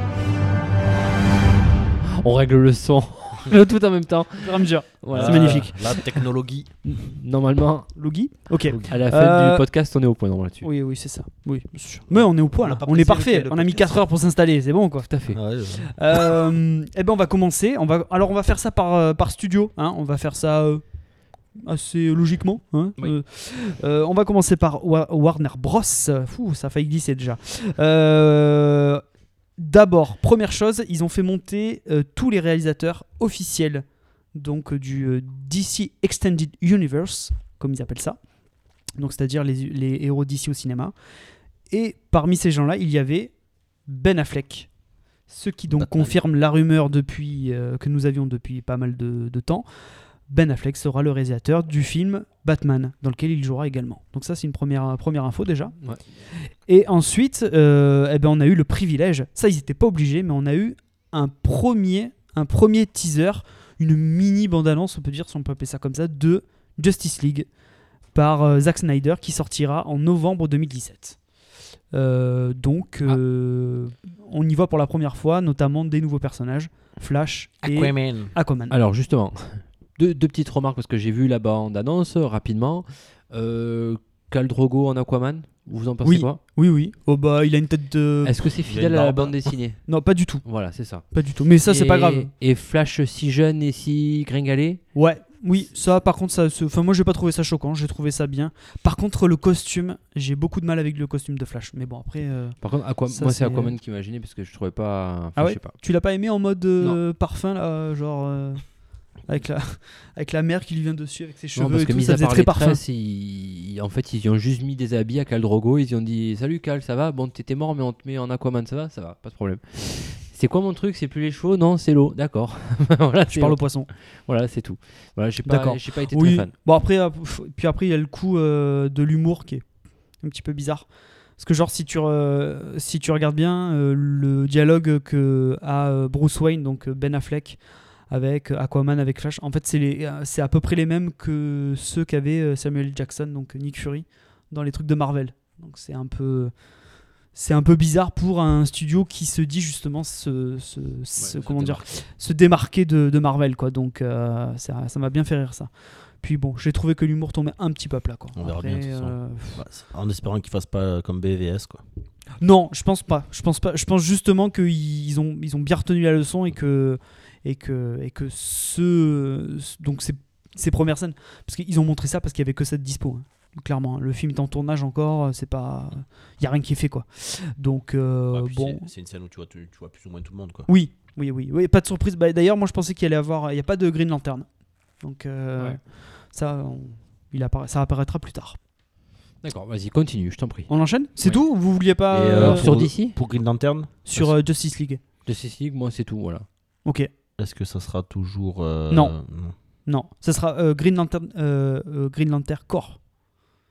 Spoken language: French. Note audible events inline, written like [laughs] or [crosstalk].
On règle le son. le [laughs] tout en même temps. au fur et à mesure. Voilà. C'est magnifique. La technologie. Normalement, Logi. Ok. à la fin Euh, du podcast, on est au point normal là-dessus. Oui, oui, c'est ça. Oui, bien sûr. Mais on est au point On là. a pas On est précisé parfait. lequel, On le a mis 4 heures pour s'installer. C'est bon quoi. Tout à fait. [laughs] Ouais, ouais. Euh, [laughs] eh ben on va commencer. On va alors on va faire ça par euh, par studio. hein. On va faire ça euh, assez logiquement. hein. Oui. Euh, euh, on va commencer par Wa- Warner Bros. Fou, ça a failli glisser déjà. Euh, D'abord, première chose, ils ont fait monter euh, tous les réalisateurs officiels donc euh, du euh, DC Extended Universe, comme ils appellent ça. Donc c'est-à-dire les, les héros DC au cinéma. Et parmi ces gens-là, il y avait Ben Affleck. Ce qui donc Batman. confirme la rumeur depuis, euh, que nous avions depuis pas mal de, de temps. Ben Affleck sera le réalisateur du film Batman, dans lequel il jouera également. Donc ça, c'est une première, euh, première info déjà. Ouais. Et ensuite, euh, eh ben, on a eu le privilège, ça ils n'étaient pas obligés, mais on a eu un premier, un premier teaser, une mini bande-annonce, on peut dire, si on peut appeler ça comme ça, de Justice League par euh, Zack Snyder, qui sortira en novembre 2017. Euh, donc, euh, on y voit pour la première fois, notamment des nouveaux personnages, Flash et Aquaman. Alors justement, deux, deux petites remarques parce que j'ai vu la bande-annonce euh, rapidement. Euh, Khal Drogo en Aquaman, vous en pensez Oui. quoi Oui, oui. Oh bah, il a une tête de. Est-ce que c'est a fidèle une à la barbe. bande dessinée [laughs] Non, pas du tout, Voilà, c'est ça. pas du tout. Mais ça, c'est Et- pas grave. Et Flash si jeune et si gringalé Ouais, oui. Ça, par contre, ça. se- Enfin, moi, j'ai pas trouvé ça choquant. J'ai trouvé ça bien. Par contre, le costume, j'ai beaucoup de mal avec le costume de Flash. Mais bon, après, euh, Par contre, Aqua- Ça, moi c'est c'est- Aquaman qui m'a gêné parce que je trouvais pas. enfin, Ah ouais je sais pas. tu l'as pas aimé en mode euh, parfum, là, euh, genre euh, avec la [laughs] avec la mer qui lui vient dessus, avec ses cheveux Non, parce et que tout. mis Ça à faisait part très les parfum. tresses, ils- ils- en fait, ils y ont juste mis des habits à Khal Drogo. Ils y ont dit Salut Khal, ça va Bon, t'étais mort, mais on te met en Aquaman, ça va Ça va, pas de problème. C'est quoi mon truc C'est plus les chevaux Non, c'est l'eau. D'accord. [laughs] Bah, voilà, Je c'est- parle au poisson. Voilà, c'est tout. Voilà, j'ai pas, D'accord. j'ai pas été Oui. très fan. Bon après, euh, pff, puis après il y a le coup euh, de l'humour qui est un petit peu bizarre. Parce que genre si tu re- si tu regardes bien euh, le dialogue que a euh, Bruce Wayne donc euh, Ben Affleck avec euh, Aquaman avec Flash, en fait c'est les euh, c'est à peu près les mêmes que ceux qu'avait euh, Samuel Jackson donc Nick Fury dans les trucs de Marvel. Donc c'est un peu c'est un peu bizarre pour un studio qui se dit justement se, se- se- Ouais, comment c'était dire se démarquer de, de Marvel quoi. Donc euh, ça ça m'a bien fait rire ça. Puis bon, j'ai trouvé que l'humour tombait un petit peu à plat. Quoi. On verra bien, de toute façon. euh, Ouais, c'est- en espérant qu'il fasse pas comme BVS quoi. Non, je pense pas. Je pense pas. Je pense justement qu'ils ont ils ont bien retenu la leçon et que et que et que ce donc ces, ces premières scènes parce qu'ils ont montré ça parce qu'il y avait que ça de dispo. hein. Clairement, hein. le film est en tournage encore. euh, C'est pas il y a rien qui est fait quoi. Donc euh, Ouais, Ah, puis bon. c'est- C'est une scène où tu vois, tu, tu vois plus ou moins tout le monde quoi. Oui, oui, oui, oui. Pas de surprise. Bah, D'ailleurs, moi, je pensais qu'il allait avoir. Il n'y a pas de Green Lantern. Donc, euh, Ouais. ça, on- il appara- ça apparaîtra plus tard. D'accord, vas-y, continue, je t'en prie. On enchaîne C'est Oui. tout Vous vouliez pas. Et, euh, euh, sur Sur pour- DC Pour Green Lantern, sur, euh, Justice League De League, moi c'est tout, voilà. Ok. est-ce que ça sera toujours euh, Non. Non. Ça sera euh, Green, Lantern, euh, euh, Green Lantern Corps.